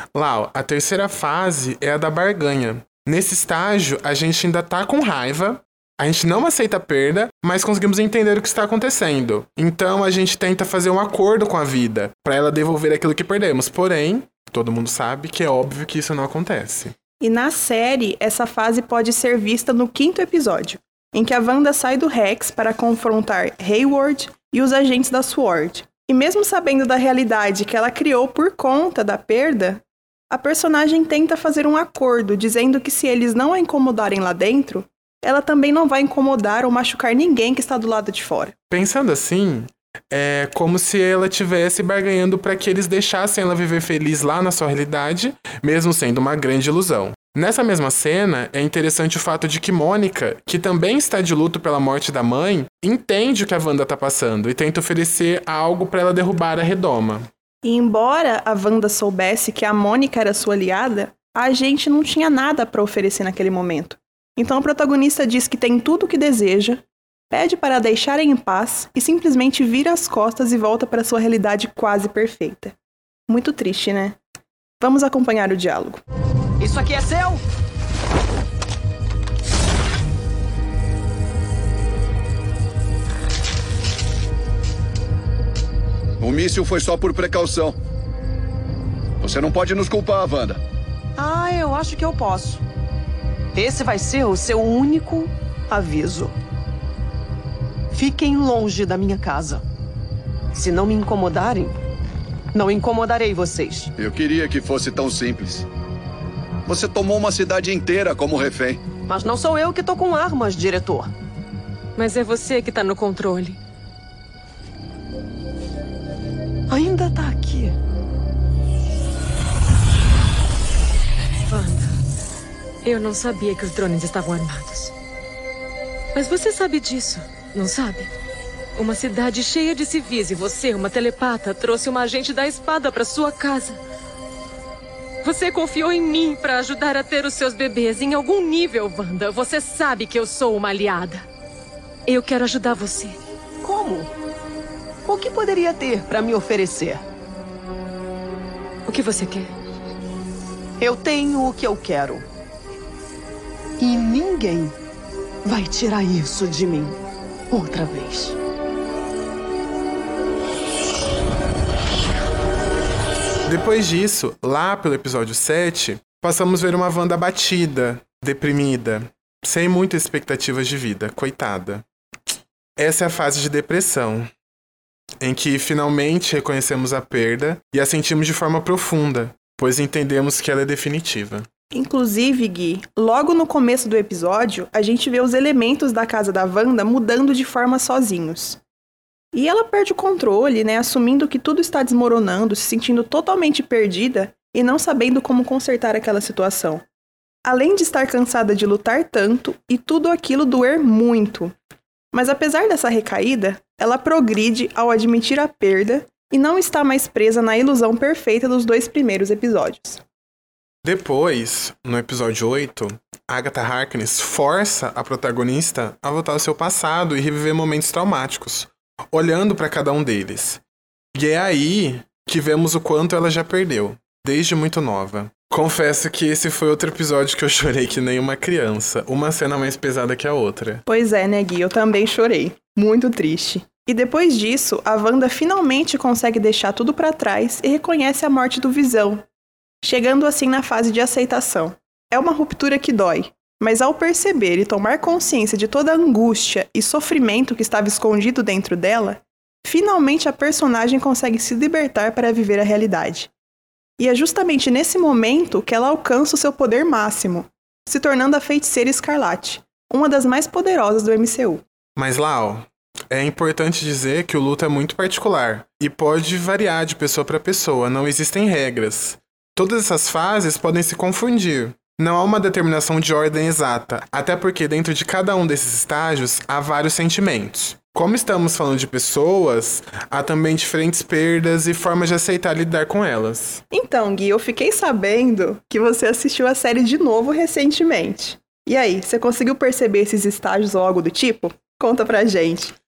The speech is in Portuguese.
Lau, a terceira fase é a da barganha. Nesse estágio, a gente ainda tá com raiva, a gente não aceita a perda, mas conseguimos entender o que está acontecendo. Então a gente tenta fazer um acordo com a vida para ela devolver aquilo que perdemos. Porém, todo mundo sabe que é óbvio que isso não acontece. E na série, essa fase pode ser vista no quinto episódio, em que a Wanda sai do Rex para confrontar Hayward e os agentes da SWORD. E mesmo sabendo da realidade que ela criou por conta da perda, a personagem tenta fazer um acordo dizendo que se eles não a incomodarem lá dentro, ela também não vai incomodar ou machucar ninguém que está do lado de fora. Pensando assim, é como se ela estivesse barganhando para que eles deixassem ela viver feliz lá na sua realidade, mesmo sendo uma grande ilusão. Nessa mesma cena, é interessante o fato de que Mônica, que também está de luto pela morte da mãe, entende o que a Wanda está passando e tenta oferecer algo para ela derrubar a redoma. E embora a Wanda soubesse que a Mônica era sua aliada, a gente não tinha nada para oferecer naquele momento. Então a protagonista diz que tem tudo o que deseja, pede para a deixarem em paz e simplesmente vira as costas e volta para sua realidade quase perfeita. Muito triste, né? Vamos acompanhar o diálogo. Isso aqui é seu? O míssil foi só por precaução. Você não pode nos culpar, Wanda. Ah, eu acho que eu posso. Esse vai ser o seu único aviso. Fiquem longe da minha casa. Se não me incomodarem, não incomodarei vocês. Eu queria que fosse tão simples. Você tomou uma cidade inteira como refém. Mas não sou eu que tô com armas, diretor. Mas é você que tá no controle. Ainda tá aqui. Wanda, eu não sabia que os drones estavam armados. Mas você sabe disso, não sabe? Uma cidade cheia de civis e você, uma telepata, trouxe uma agente da espada para sua casa. Você confiou em mim para ajudar a ter os seus bebês. Em algum nível, Wanda, você sabe que eu sou uma aliada. Eu quero ajudar você. Como? O que poderia ter para me oferecer? O que você quer? Eu tenho o que eu quero. E ninguém vai tirar isso de mim outra vez. Depois disso, lá pelo episódio 7, passamos a ver uma Wanda abatida, deprimida, sem muitas expectativas de vida, coitada. Essa é a fase de depressão, em que finalmente reconhecemos a perda e a sentimos de forma profunda. pois entendemos que ela é definitiva. Inclusive, Gui, logo no começo do episódio, a gente vê os elementos da casa da Wanda mudando de forma sozinhos. E ela perde o controle, né, assumindo que tudo está desmoronando, se sentindo totalmente perdida e não sabendo como consertar aquela situação. Além de estar cansada de lutar tanto e tudo aquilo doer muito. Mas apesar dessa recaída, ela progride ao admitir a perda e não está mais presa na ilusão perfeita dos dois primeiros episódios. Depois, no episódio 8, Agatha Harkness força a protagonista a voltar ao seu passado e reviver momentos traumáticos, olhando para cada um deles. E é aí que vemos o quanto ela já perdeu, desde muito nova. Confesso que esse foi outro episódio que eu chorei que nem uma criança, uma cena mais pesada que a outra. Pois é, né, Gui? Eu também chorei. Muito triste. E depois disso, a Wanda finalmente consegue deixar tudo pra trás e reconhece a morte do Visão, chegando assim na fase de aceitação. É uma ruptura que dói, mas ao perceber e tomar consciência de toda a angústia e sofrimento que estava escondido dentro dela, finalmente a personagem consegue se libertar para viver a realidade. E é justamente nesse momento que ela alcança o seu poder máximo, se tornando a feiticeira escarlate, uma das mais poderosas do MCU. Mas Lau, é importante dizer que o luto é muito particular e pode variar de pessoa para pessoa, não existem regras. Todas essas fases podem se confundir. Não há uma determinação de ordem exata, até porque dentro de cada um desses estágios há vários sentimentos. Como estamos falando de pessoas, há também diferentes perdas e formas de aceitar lidar com elas. Então, Gui, eu fiquei sabendo que você assistiu a série de novo recentemente. E aí, você conseguiu perceber esses estágios ou algo do tipo? Conta pra gente.